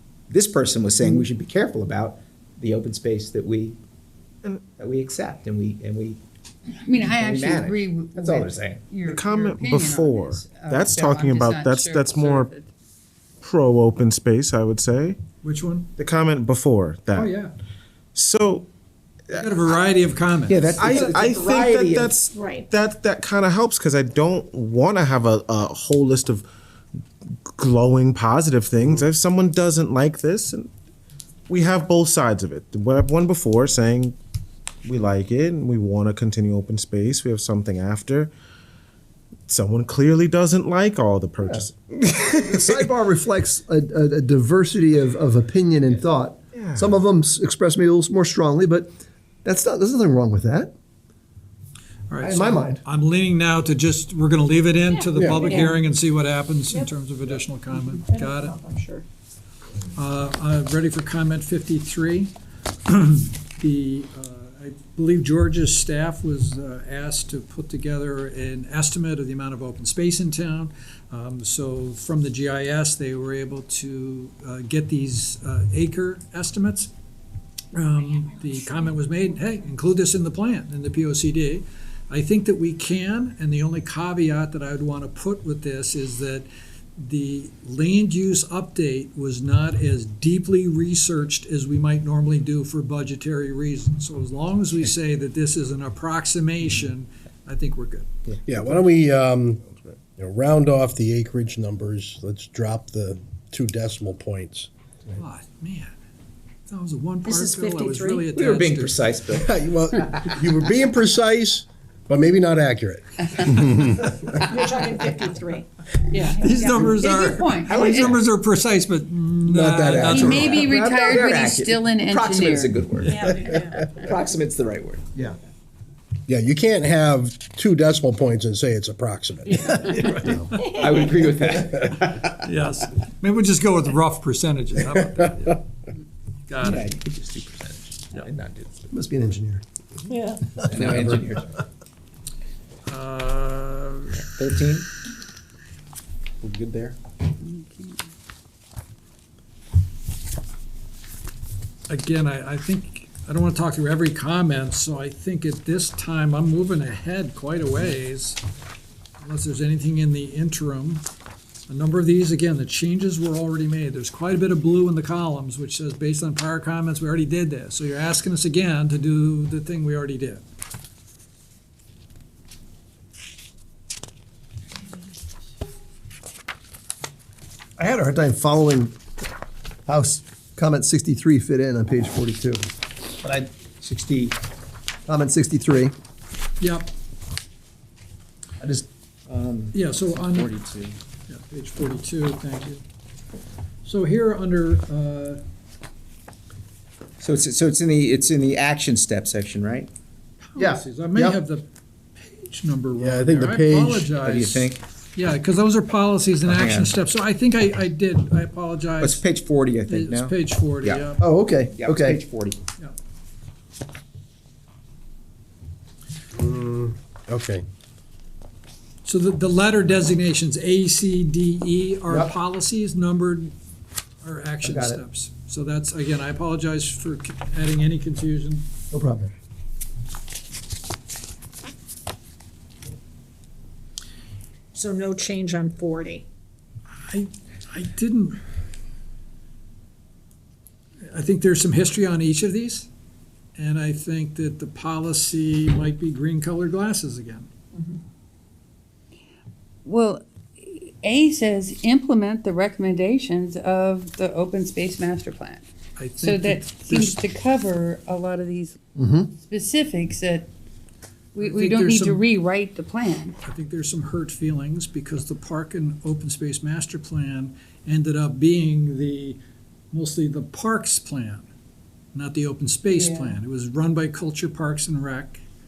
this person was saying we should be careful about the open space that we, that we accept and we, and we I mean, I and we actually manage. agree with. That's all they're saying. Your, The your comment opinion on before, this, uh, that's Bill. I'm talking just about- not that's- sure that's it's more- sort of a- pro open space, I would say. Which one? The comment before that. Oh, yeah. So You got a variety of comments. Yeah, that's- It's a- I, it's a I think variety that of- that's Right. that that kind of helps because I don't want to have a, a whole list of glowing positive things. If someone doesn't like this, and we have both sides of it. We have one before saying we like it and we want to continue open space. We have something after. Someone clearly doesn't like all the purchases. The sidebar reflects a, a, a diversity of, of opinion and thought. Yeah. Some of them s- express maybe a little more strongly, but that's not, there's nothing wrong with that. All right, In so my mind. I'm leaning now to just, we're gonna leave it in to the Yeah. public Yeah. hearing and see what happens in terms of additional comment. Got it? I'm sure. Uh, I'm ready for comment 53. The, uh, I believe George's staff was uh, asked to put together an estimate of the amount of open space in town. Um, So from the GIS, they were able to uh, get these uh, acre estimates. Um, The comment was made, hey, include this in the plan, in the POCD. I think that we can, and the only caveat that I would want to put with this is that the land use update was not as deeply researched as we might normally do for budgetary reasons. So as long as we say that this is an approximation, I think we're good. Yeah, why don't we, um, you know, round off the acreage numbers, let's drop the two decimal points. Ah, man, that was a one part This is bill, I was 53. really attached We were being to. precise, Bill. Well, you were being precise, but maybe not accurate. You're talking fifty-three. Yeah. These Yeah. numbers It's a good are- point. These Yeah. numbers are precise, but not not that He accurate. may be Well, they're retired, but accurate. he's still an Approximate is a engineer. good word. Approximate's the right word. Yeah. Yeah, you can't have two decimal points and say it's approximate. I would agree with that. Yes, maybe we'll just go with rough percentages, how about that? yeah? Got Yeah, it. you could just do percentage and not do this. Must be an engineer. Yeah. No engineers. Uh, Thirteen? We're good there? again, I, I think, I don't want to talk through every comment, so I think at this time, I'm moving ahead quite a ways, unless there's anything in the interim. A number of these, again, the changes were already made. There's quite a bit of blue in the columns, which says, based on prior comments, we already did this. So you're asking us again to do the thing we already did. I had a hard time following how s- comment 63 fit in on page 42. But I, sixty, Comment 63, Yep, I just, um, yeah, so on. forty-two. Yeah, page forty-two, thank you. So here, under, uh, So it's, so it's in the, it's in the action step section, right? Yeah, policies, I may yeah. have the page number wrong. Yeah, I think the there. page- I What do you apologize. What do you think? Yeah, because those are policies and Oh, hang on. action steps, so I think I, I did, I Oh, It's apologize. page forty, I think, It's now. page forty, Yeah. yeah. oh, okay, Yeah, it's okay. page forty. Okay, So the, the letter designations, A, C, D, E, are Yep. policies numbered, are action got it. steps. So that's, again, I apologize for c- adding any confusion. No problem. So no change on forty. I didn't. I think there's some history on each of these, and I think that the policy might be green colored glasses again. Well, A says implement the recommendations of the open space master plan. I So that think there's- seems to cover a lot of these Mm-hmm. specifics that we, I we think don't there's need to some- rewrite the plan. I think there's some hurt feelings because the park and open space master plan ended up being the, mostly the parks plan, not the open space Yeah. plan. It was run by Culture Parks and Rec.